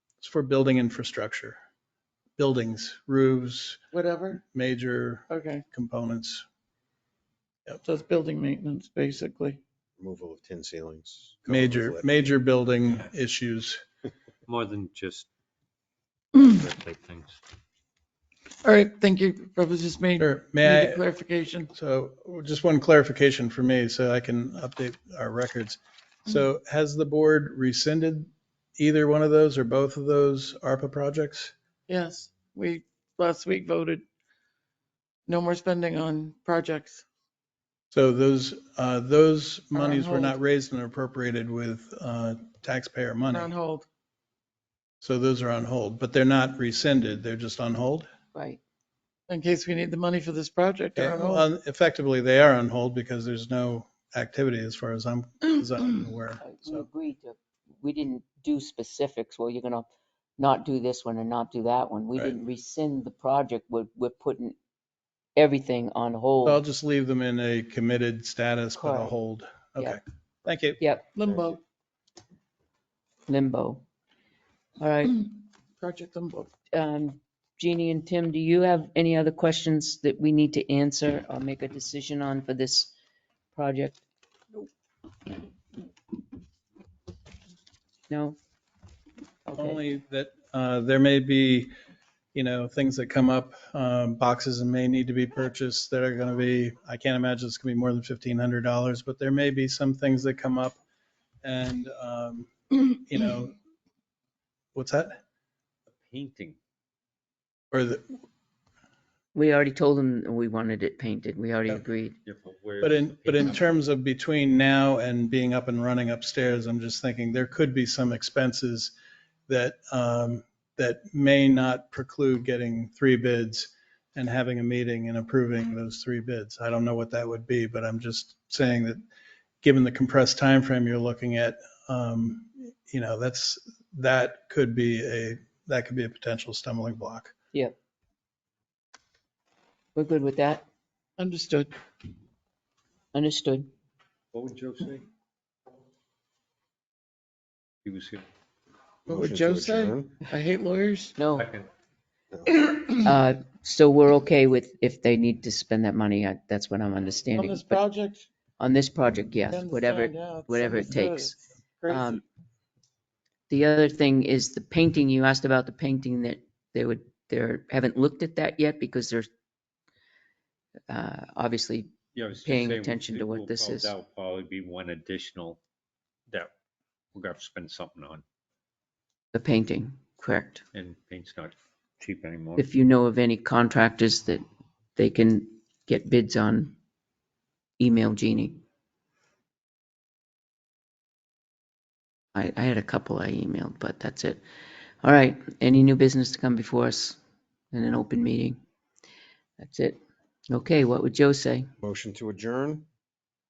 It's for building infrastructure, buildings, roofs, whatever, major okay, components. so it's building maintenance, basically. removal of tin ceilings. cover Major, with lead. major building issues. More than just All birthday things. right, thank you, that was just made, Sure, may needed I, clarification. so just one clarification for me, so I can update our records. So has the board rescinded either one of those or both of those ARPA projects? Yes, we last week voted no more spending on projects. So those, uh, those Are on monies were not hold. raised and appropriated with uh, taxpayer They're on money. hold. So those are on hold, but they're not rescinded. They're just on hold. Right. In case we need the money for this project, they're on hold. Well, Effectively, they are on hold because there's no activity as far as I'm, as I'm aware. Uh, We So agreed to, we didn't do specifics, well, you're gonna not do this one and not do that one. We Right. didn't rescind the project, we're, we're putting everything on I'll hold. just leave them in a committed status, but a Correct. hold. Okay. Yep. Thank you. Yep, Limbo, limbo. All right, project limbo. um, Jeannie and Tim, do you have any other questions that we need to answer or make a decision on for this project? No? Okay, Only that uh, there may be, you know, things that come up, um, boxes and may need to be purchased that are going to be, I can't imagine it's going to be more than $1,500, but there may be some things that come up and, um, you know, what's that? Painting. Or the, we already told them that we wanted it painted, we already agreed. Yeah, but where But is in, the but in painting? terms of between now and being up and running upstairs, I'm just thinking there could be some expenses that, um, that may not preclude getting three bids and having a meeting and approving those three bids. I don't know what that would be, but I'm just saying that, given the compressed time frame you're looking at, um, you know, that's, that could be a, that could be a potential stumbling block. We're good with that? Understood. Understood. What would Joe say? He was here. What Motion would to Joe say? adjourn? I hate lawyers. No, Second. uh, so we're okay with if they need to spend that money, I- that's what I'm On understanding. this But project. on this project, yes, understand, whatever. yeah, it's whatever it understood, takes. it's crazy. Um, The other thing is the painting, you asked about the painting that they would, they're, haven't looked at that yet because they're uh, obviously, Yeah, I was just Paying saying, attention it to what will this no is. doubt Probably be one additional that we're gonna have to spend something on the painting, correct? and paint's not cheap anymore. If you know of any contractors that they can get bids on, email Jeannie. I, I had a couple I emailed, but that's it. All right, any new business to come before us in an open meeting? That's it. Okay, what would Joe say? Motion to adjourn?